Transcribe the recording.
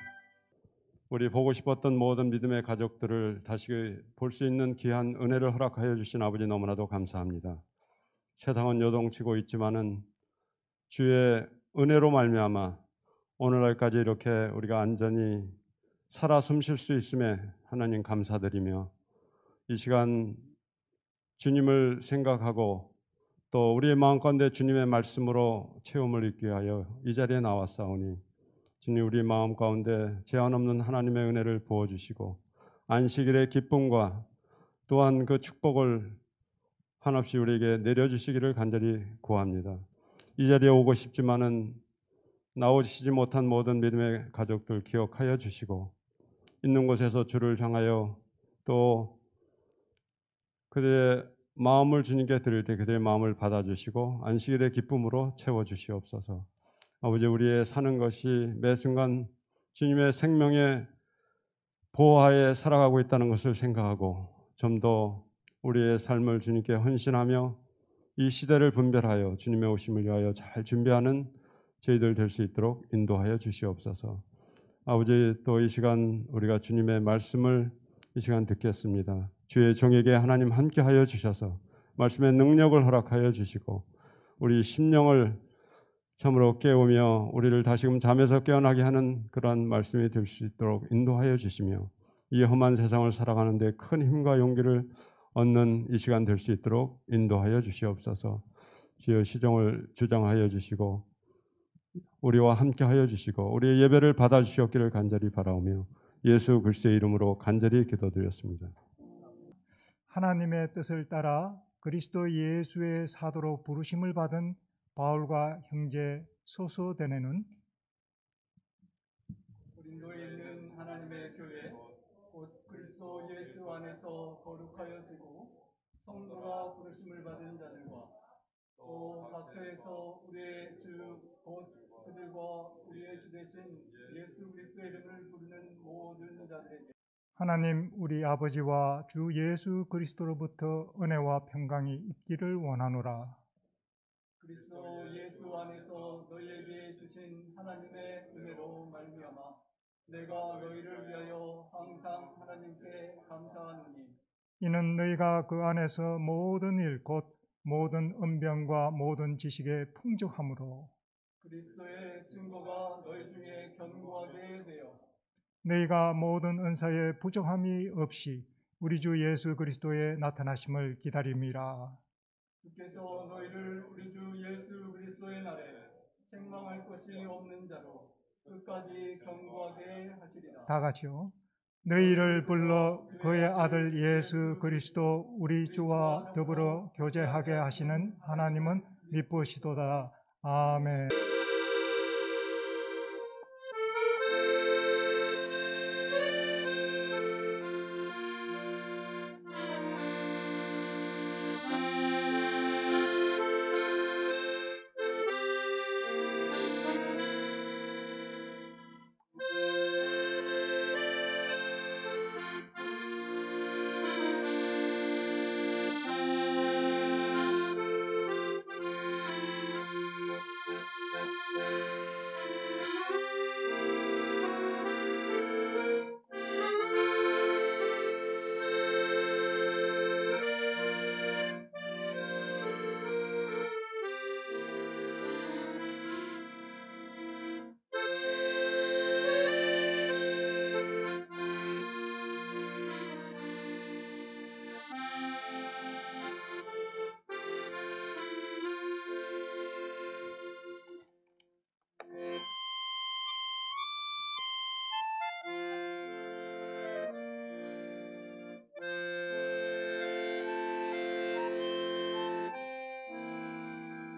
우리 보고 싶었던 모든 믿음의 가족들을 다시 볼 수 있는 귀한 은혜를 허락하여 주신 아버지 너무나도 감사합니다. 세상은 요동치고 있지만은 주의 은혜로 말미암아 오늘날까지 이렇게 우리가 안전히 살아 숨쉴 수 있음에 하나님 감사드리며 이 시간 주님을 생각하고 또 우리의 마음 가운데 주님의 말씀으로 체험을 잊게 하여 이 자리에 나왔사오니 주님 우리 마음 가운데 제한 없는 하나님의 은혜를 부어 주시고 안식일의 기쁨과 또한 그 축복을 한없이 우리에게 내려 주시기를 간절히 구합니다. 이 자리에 오고 싶지만은 나오시지 못한 모든 믿음의 가족들 기억하여 주시고 있는 곳에서 주를 향하여 또 그들의 마음을 주님께 드릴 때 그들의 마음을 받아주시고 안식일의 기쁨으로 채워 주시옵소서. 아버지 우리의 사는 것이 매 순간 주님의 생명의 보호하에 살아가고 있다는 것을 생각하고 좀 더 우리의 삶을 주님께 헌신하며 이 시대를 분별하여 주님의 오심을 위하여 잘 준비하는 저희들 될 수 있도록 인도하여 주시옵소서. 아버지 또 이 시간 우리가 주님의 말씀을 이 시간 듣겠습니다. 주의 종에게 하나님 함께하여 주셔서 말씀의 능력을 허락하여 주시고 우리 심령을 참으로 깨우며 우리를 다시금 잠에서 깨어나게 하는 그러한 말씀이 될 수 있도록 인도하여 주시며 이 험한 세상을 살아가는 데 큰 힘과 용기를 얻는 이 시간 될 수 있도록 인도하여 주시옵소서. 주여 시종을 주장하여 주시고 우리와 함께하여 주시고 우리의 예배를 받아 주시옵기를 간절히 바라오며 예수 그리스도의 이름으로 간절히 기도드렸습니다. 하나님의 뜻을 따라 그리스도 예수의 사도로 부르심을 받은 바울과 형제 소소데네는 고린도에 있는 하나님의 교회 곧 그리스도 예수 안에서 거룩하여지고 성도가 부르심을 받은 자들과 또 각처에서 우리의 주곧 그들과 우리의 주 되신 예수 그리스도의 이름을 부르는 모든 자들에게 하나님 우리 아버지와 주 예수 그리스도로부터 은혜와 평강이 있기를 원하노라. 그리스도 예수 안에서 너희에게 주신 하나님의 은혜로 말미암아 내가 너희를 위하여 항상 하나님께 감사하노니. 이는 너희가 그 안에서 모든 일 곧 모든 은병과 모든 지식에 풍족함으로 그리스도의 증거가 너희 중에 견고하게 되어 너희가 모든 은사에 부족함이 없이 우리 주 예수 그리스도의 나타나심을 기다림이라. 주께서 너희를 우리 주 예수 그리스도의 날에 책망할 것이 없는 자로 끝까지 견고하게 하시리라. 다 같이요. 너희를 불러 그의 아들 예수 그리스도 우리 주와 더불어 교제하게 하시는 하나님은 미쁘시도다. 아멘.